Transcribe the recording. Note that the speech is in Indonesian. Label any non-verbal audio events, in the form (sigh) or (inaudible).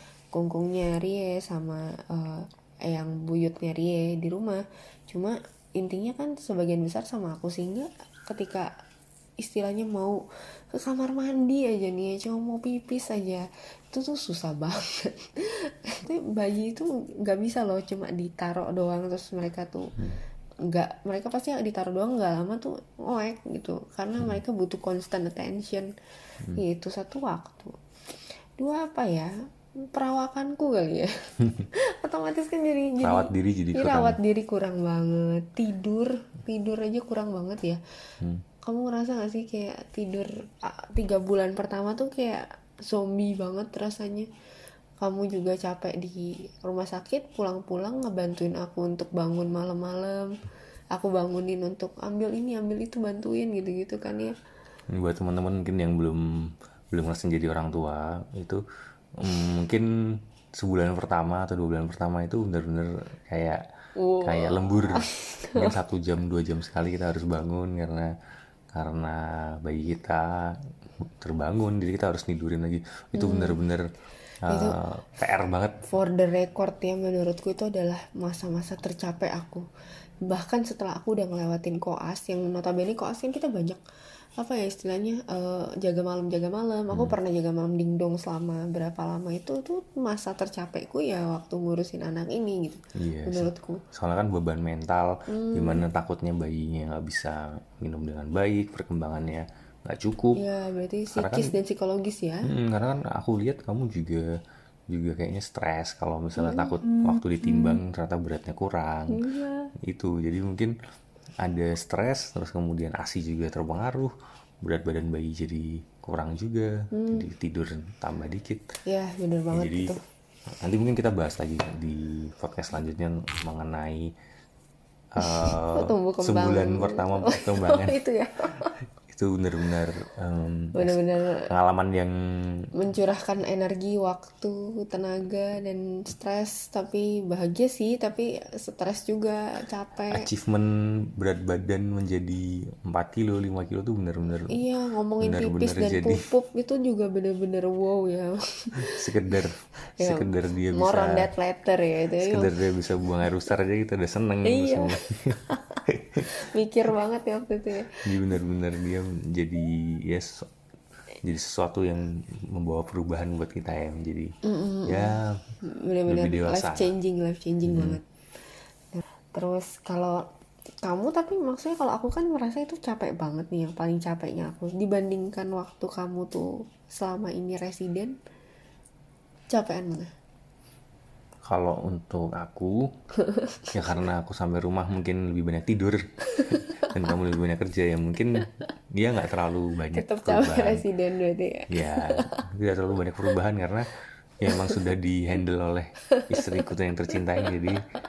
kungkungnya Rie sama eh, yang buyutnya Rie di rumah. Cuma intinya kan sebagian besar sama aku sehingga ketika istilahnya mau ke kamar mandi aja nih cuma mau pipis aja itu tuh susah banget. (laughs) Itu bayi itu nggak bisa loh cuma ditaruh doang terus mereka tuh nggak mereka pasti ditaruh doang nggak lama tuh oek gitu karena mereka butuh constant attention. Itu satu waktu. Dua apa ya perawakanku kali ya. (laughs) Otomatis kan jadi jadi Rawat diri jadi kurang. rawat diri kurang banget. Tidur tidur aja kurang banget ya. Hmm. kamu ngerasa gak sih kayak tidur tiga bulan pertama tuh kayak zombie banget rasanya? Kamu juga capek di rumah sakit pulang-pulang ngebantuin aku untuk bangun malam-malam. Aku bangunin untuk ambil ini ambil itu bantuin gitu-gitu kan ya. Buat teman-teman mungkin yang belum belum langsung jadi orang tua itu mungkin sebulan pertama atau dua bulan pertama itu benar-benar kayak Wow. kayak lembur. (laughs) Mungkin satu jam dua jam sekali kita harus bangun karena karena bayi kita terbangun jadi kita harus tidurin lagi. Itu benar-benar uh, PR banget. for the record ya menurutku itu adalah masa-masa tercapek aku bahkan setelah aku udah ngelewatin koas yang notabene koas kan kita banyak apa ya istilahnya eh, jaga malam jaga malam. Aku pernah jaga malam dingdong selama berapa lama itu tuh masa tercapekku ya waktu ngurusin anak ini gitu Iya, menurutku. Soalnya kan beban mental gimana takutnya bayinya nggak bisa minum dengan baik perkembangannya nggak cukup. Ya berarti psikis kan- dan psikologis ya. Mm, karena kan aku lihat kamu juga juga kayaknya stres kalau misalnya takut waktu ditimbang ternyata beratnya kurang. Iya. itu jadi mungkin ada stres terus kemudian asi juga terpengaruh berat badan bayi jadi kurang juga jadi tidur tambah dikit. Ya bener Ya, banget jadi itu. nanti mungkin kita bahas lagi di podcast selanjutnya mengenai (laughs) uh, sebulan pertama (laughs) perkembangan itu ya (laughs) itu benar-benar em, bener-bener pengalaman yang mencurahkan energi, waktu, tenaga dan stres. Tapi bahagia sih tapi stres juga capek. Achievement berat badan menjadi 4 kilo 5 kilo tuh benar-benar iya ngomongin Bener-bener pipis dan jadi- pupuk itu juga bener-bener wow ya. (laughs) Sekedar Ya, sekedar dia more on bisa that later ya itu sekedar dia bisa buang air besar aja kita udah seneng Iya. (laughs) Mikir banget ya waktu itu ya. Jadi benar-benar dia jadi ya sesu- jadi sesuatu yang membawa perubahan buat kita ya. Menjadi ya bener-bener Lebih dewasa. life changing life changing banget. Terus kalau kamu tapi maksudnya kalau aku kan merasa itu capek banget nih yang paling capeknya aku. Dibandingkan waktu kamu tuh selama ini residen capekan mana kalau untuk aku (laughs) ya karena aku sampai rumah mungkin lebih banyak tidur. (laughs) Dan kamu lebih banyak kerja ya mungkin dia nggak terlalu banyak tetap perubahan. residen berarti ya? Ya tidak terlalu banyak perubahan karena ya emang sudah di handle oleh istriku yang tercintai jadi